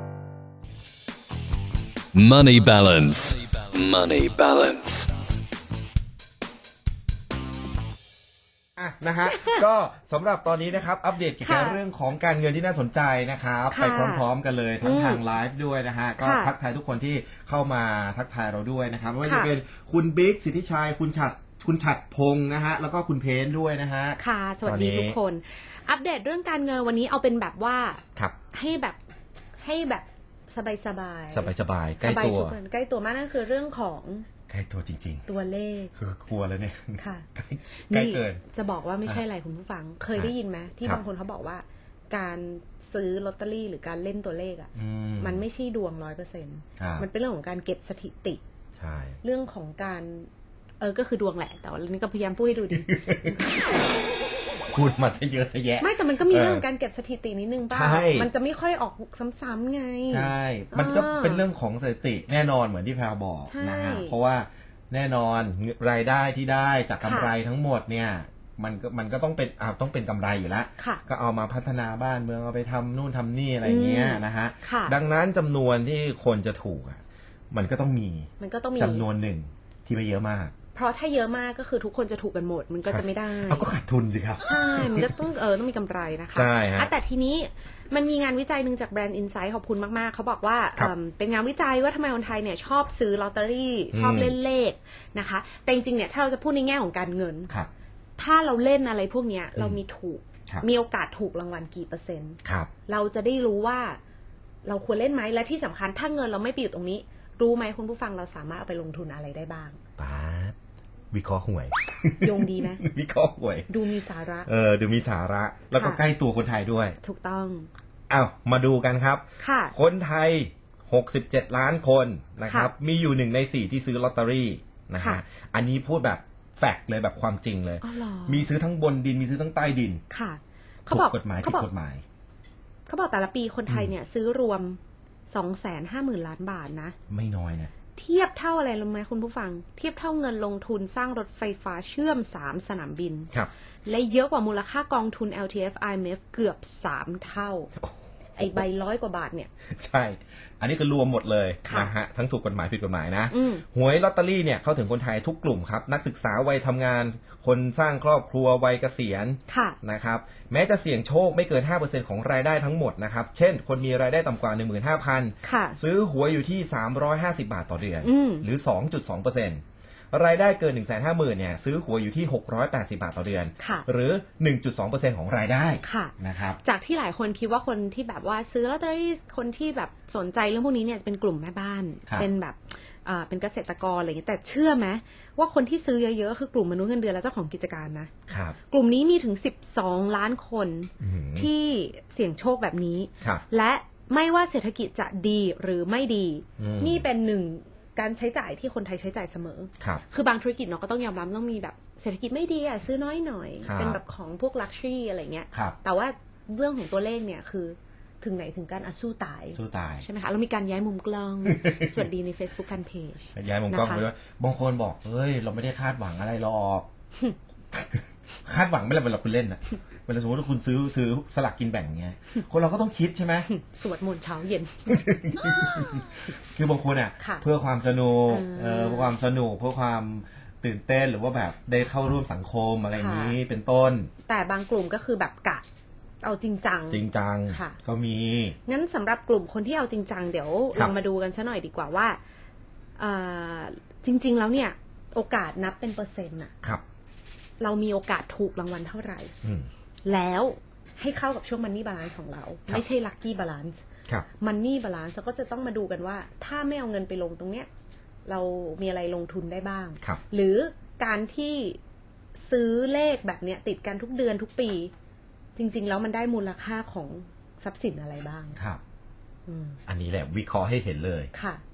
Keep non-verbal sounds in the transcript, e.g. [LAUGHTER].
Money balance. Money balance. อ่ะนะฮะ [LAUGHS] ก็สำหรับตอนนี้นะครับ อัปเดตเกี่ยวกับ ค่ะ เรื่องของการเงินที่น่าสนใจนะครับ ค่ะ ไปพร้อมๆกันเลยทั้ง อืม ทางไลฟ์ด้วยนะฮะ ก็ ค่ะ ทักทายทุกคนที่เข้ามาทักทายเราด้วยนะครับไม่ว่า ค่ะ จะเป็นคุณบิ๊กสิทธิชัย คุณฉัดคุณฉัดพงษ์นะฮะ แล้วก็คุณเพนด้วยนะฮะ ค่ะ สวัสตดีอนนี้ ทุกคน อัปเดตเรื่องการเงินวันนี้เอาเป็นแบบว่า ครับ ให้แบบให้แบบสบายสบาย สบายๆใกล้ สบาย ตัว ทุกคนใกล้ตัวมากนั่นคือเรื่องของ ใกล้ตัวจริง ตัวเลข ๆ คือกลัวแล้วเนี่ย ค่ะ ใกล้ใกล้เกิน จะบอกว่าไม่ใช่อะไรคุณผู้ฟัง เคยได้ยินไหมที่ ครับ บางคนเขาบอกว่า การซื้อลอตเตอรี่หรือการเล่นตัวเลขอ่ะ อื มันไม่ใช่ดวงร้อยเปอร์เซ็นต์ อ่า มันเป็นเรื่องของการเก็บสถิติ ใช่ เรื่องของการ เออก็คือดวงแหละ แต่ว่าอันนี้ก็พยายามพูดให้ดูดี พูดมาซะเยอะซะแยะ ไม่แต่มันก็มี เออ เรื่องของการเก็บสถิตินิดนึงป่ะ ใช่ มันจะไม่ค่อยออกซ้ำๆไง ใช่ มันก็ อ่า เป็นเรื่องของสถิติแน่นอนเหมือนที่แพรวบอก ใช่ นะฮะ เพราะว่าแน่นอนรายได้ที่ได้จากกำไรทั้งหมดเนี่ย มันก็มันก็ต้องเป็นอ่าต้องเป็นกำไรอยู่แล้ว ค่ะ ก็เอามาพัฒนาบ้านเมืองเอาไปทำนู่นทำนี่อะไรเงี้ย อืม นะฮะ ค่ะ ดังนั้นจำนวนที่คนจะถูกอ่ะ มันก็ต้องมี มันก็ต้องมี จำนวนหนึ่งที่ไม่เยอะมาก เพราะถ้าเยอะมากก็คือทุกคนจะถูกกันหมด มันก็จะไม่ได้ เอาก็ขาดทุนสิครับ ใช่ มันก็ต้องเออต้องมีกำไรนะคะ ใช่ฮะ อ่ะแต่ทีนี้มันมีงานวิจัยหนึ่งจากแบรนด์ Insight ขอบคุณมาก ๆ เขาบอกว่า ครับ เอิ่มเป็นงานวิจัยว่าทำไมคนไทยเนี่ยชอบซื้อลอตเตอรี่ชอบ อืม เล่นเลขนะคะ แต่จริงๆเนี่ยถ้าเราจะพูดในแง่ของการเงิน ครับ ถ้าเราเล่นอะไรพวกเนี้ยเรามีถูก ครับ มีโอกาสถูกรางวัลกี่เปอร์เซ็นต์ ครับ เราจะได้รู้ว่าเราควรเล่นไหมและที่สำคัญถ้าเงินเราไม่ไปอยู่ตรงนี้ รู้ไหมคุณผู้ฟังเราสามารถเอาไปลงทุนอะไรได้บ้าง ป๊าดวิเคราะห์หวย [LAUGHS] โยงดีไหม วิเคราะห์หวย ดูมีสาระ เออดูมีสาระ แล้วก็ ค่ะ ใกล้ตัวคนไทยด้วย ถูกต้อง อ้าวมาดูกันครับ ค่ะ คนไทย 67 ล้านคนนะครับ มีอยู่หนึ่งในสี่ที่ซื้อลอตเตอรี่นะ ค่ะ ฮะอันนี้พูดแบบแฟกต์เลยแบบความจริงเลย อ๋อเหรอ มีซื้อทั้งบนดินมีซื้อทั้งใต้ดิน ค่ะ ถู เขาบอก กกฎหมาย เขา ผิด บอก กฎหมาย เขาบอกแต่ละปีคนไทยเนี่ย ซื้อรวมสองแสนห้าหมื่นล้านบาทนะ ไม่น้อยนะ เทียบเท่าอะไรรู้ไหมคุณผู้ฟัง เทียบเท่าเงินลงทุนสร้างรถไฟฟ้าเชื่อมสามสนามบิน ครับ [LAUGHS] และเยอะกว่ามูลค่ากองทุน LTF IMF เกือบสามเท่า ไอใบร้อยกว่าบาทเนี่ย ใช่ อันนี้คือรวมหมดเลย ค่ะ นะฮะทั้งถูกกฎหมายผิดกฎหมายนะ อืม หวยลอตเตอรี่เนี่ยเข้าถึงคนไทยทุกกลุ่มครับ นักศึกษาวัยทำงาน คนสร้างครอบครัววัยเกษียณ ค่ะ นะครับ แม้จะเสี่ยงโชคไม่เกิน 5%ของรายได้ทั้งหมดนะครับ เช่น คนมีรายได้ต่ำกว่า 15,000 ค่ะ ซื้อหวยอยู่ที่ 350 บาทต่อเดือน อืม หรือ 2.2%รายได้เกิน 1 5 0 0 0 0เนี่ยซื้อหวยอยู่ที่ 680 บาทต่อเดือน ค่ะ หรือ 1.2%ของรายได้ ค่ะ นะครับ จากที่หลายคนคิดว่าคนที่แบบว่าซื้อลอตเตอรี่คนที่แบบสนใจเรื่องพวกนี้เนี่ยจะเป็นกลุ่มแม่บ้าน ครับ เป็นแบบเอ่อเป็นเกษตรกรอะไรอย่างเงี้ยแต่เชื่อไหมว่าคนที่ซื้อเยอะๆ คือกลุ่มมนุษย์เงินเดือนและเจ้าของกิจการนะ ครับ กลุ่มนี้มีถึง 12 ล้านคน อื้อหือ ที่เสี่ยงโชคแบบนี้ ครับ และไม่ว่าเศรษฐกิจจะดีหรือไม่ดี อืม นี่เป็นหนึ่งการใช้จ่ายที่คนไทยใช้จ่ายเสมอ ครับ คือบางธุรกิจเนาะก็ต้องยอมรับต้องมีแบบเศรษฐกิจไม่ดีอ่ะซื้อน้อยหน่อย ครับ เป็นแบบของพวกลักชัวรี่อะไรเงี้ย ครับ แต่ว่าเรื่องของตัวเลขเนี่ยคือถึงไหนถึงการอะสู้ตาย สู้ตาย ใช่ไหมคะ เรามีการย้ายมุมกล้อง [LAUGHS] สวัสดีใน Facebook Fan Page ย้ายมุมกล้องไป นะคะ ด้วยบางคนบอกเฮ้ย เราไม่ได้คาดหวังอะไรหรอก [LAUGHS] คาดหวังไม่ได้เวลาคุณเล่นนะเวลาสมมติว่าคุณซื้อซื้อสลากกินแบ่งเงี้ย คนเราก็ต้องคิดใช่ไหม สวดมนต์เช้าเย็น คือบางคนอ่ะ ค่ะ เพื่อความสนุก อ่า เออเพื่อความสนุกเพื่อความตื่นเต้นหรือว่าแบบได้เข้าร่วมสังคมอะไรอย่าง ค่ะ นี้เป็นต้น แต่บางกลุ่มก็คือแบบกะ เอาจริงจัง จริงจัง ค่ะ ก็มี งั้นสำหรับกลุ่มคนที่เอาจริงจังเดี๋ยว ครับลองมาดูกันซะหน่อยดีกว่าว่าเอ่อจริง ๆ แล้วเนี่ย โอกาสนับเป็นเปอร์เซ็นต์อะ ครับ เรามีโอกาสถูกรางวัลเท่าไหร่ อืม แล้วให้เข้ากับช่วงมันนี่บาลานซ์ของเรา ครับ ไม่ใช่ลัคกี้บาลานซ์ ครับ มันนี่บาลานซ์ก็จะต้องมาดูกันว่า ถ้าไม่เอาเงินไปลงตรงเนี้ย เรามีอะไรลงทุนได้บ้าง ครับ หรือการที่ซื้อเลขแบบเนี้ยติดกันทุกเดือนทุกปี จริง ๆ แล้วมันได้มูลค่าของทรัพย์สินอะไรบ้าง ครับ อืม อันนี้แหละวิเคราะห์ให้เห็นเลย ค่ะ